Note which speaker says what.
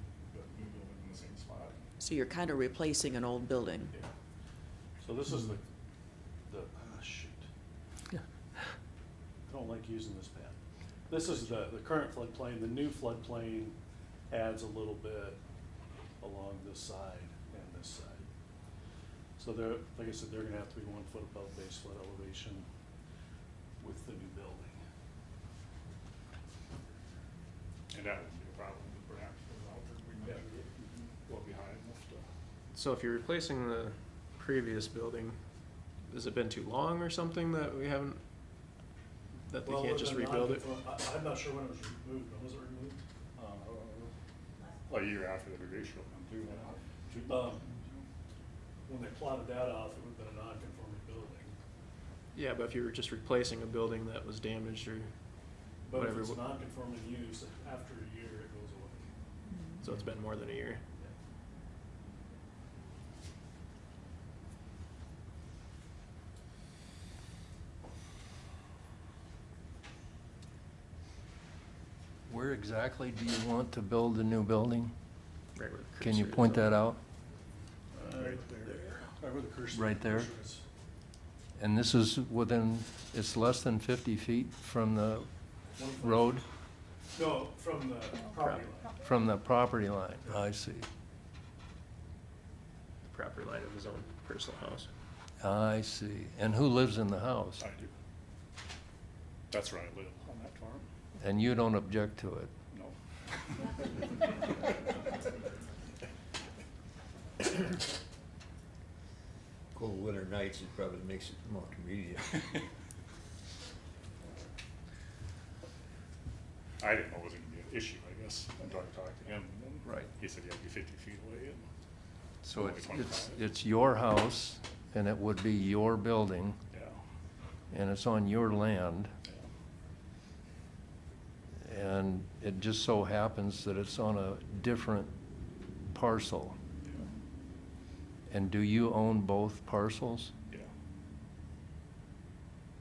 Speaker 1: So you're kind of replacing an old building.
Speaker 2: Yeah. So this is the,
Speaker 3: Hmm.
Speaker 2: the, ah, shoot. I don't like using this pad. This is the, the current floodplain, the new floodplain adds a little bit along this side and this side. So they're, like I said, they're gonna have to be one foot above base flood elevation with the new building.
Speaker 3: And that would be a problem with perhaps, because we
Speaker 2: Yeah.
Speaker 3: measured it well behind uh, most of.
Speaker 4: So if you're replacing the previous building, has it been too long or something that we haven't, that they
Speaker 2: Well,
Speaker 4: can't just
Speaker 2: whether or not
Speaker 4: rebuild it?
Speaker 2: I, I'm not sure when it was removed, when was it removed? Um, I don't remember.
Speaker 3: A year after the revision will come through now.
Speaker 2: Um, when they plotted that off, it would have been a non-conforming building.
Speaker 4: Yeah, but if you were just replacing a building that was damaged or,
Speaker 2: But if
Speaker 4: Whatever
Speaker 2: it's
Speaker 4: wo-
Speaker 2: non-conforming use, after a year, it goes away.
Speaker 4: so it's been more than a year.
Speaker 5: Where exactly do you want to build the new building?
Speaker 4: right where the
Speaker 5: Can you
Speaker 4: cursor is
Speaker 5: point
Speaker 4: up.
Speaker 5: that out?
Speaker 2: Right there. Right where the cursor.
Speaker 5: Right there?
Speaker 2: cursor is.
Speaker 5: And this is within, it's less than 50 feet from the
Speaker 2: One foot-
Speaker 5: road,
Speaker 2: No, from the property line.
Speaker 5: from the property line? I see.
Speaker 4: The property line of his own personal house.
Speaker 5: I see. And who lives in the house?
Speaker 3: I do. That's where I live, on that farm.
Speaker 5: And you don't object to it?
Speaker 3: No.
Speaker 6: Cold winter nights, it probably makes it more convenient.
Speaker 3: I didn't know it was gonna be an issue, I guess, until I talked to him. and
Speaker 5: Right.
Speaker 3: He said he had to be fifty feet away and.
Speaker 5: So it's,
Speaker 3: Only
Speaker 5: it's,
Speaker 3: 25.
Speaker 5: it's your house, and it would be your building,
Speaker 3: Yeah,
Speaker 5: and it's on your land,
Speaker 3: yeah.
Speaker 5: and it just so happens that it's on a different parcel.
Speaker 3: Yeah.
Speaker 5: And do you own both parcels?
Speaker 3: Yeah.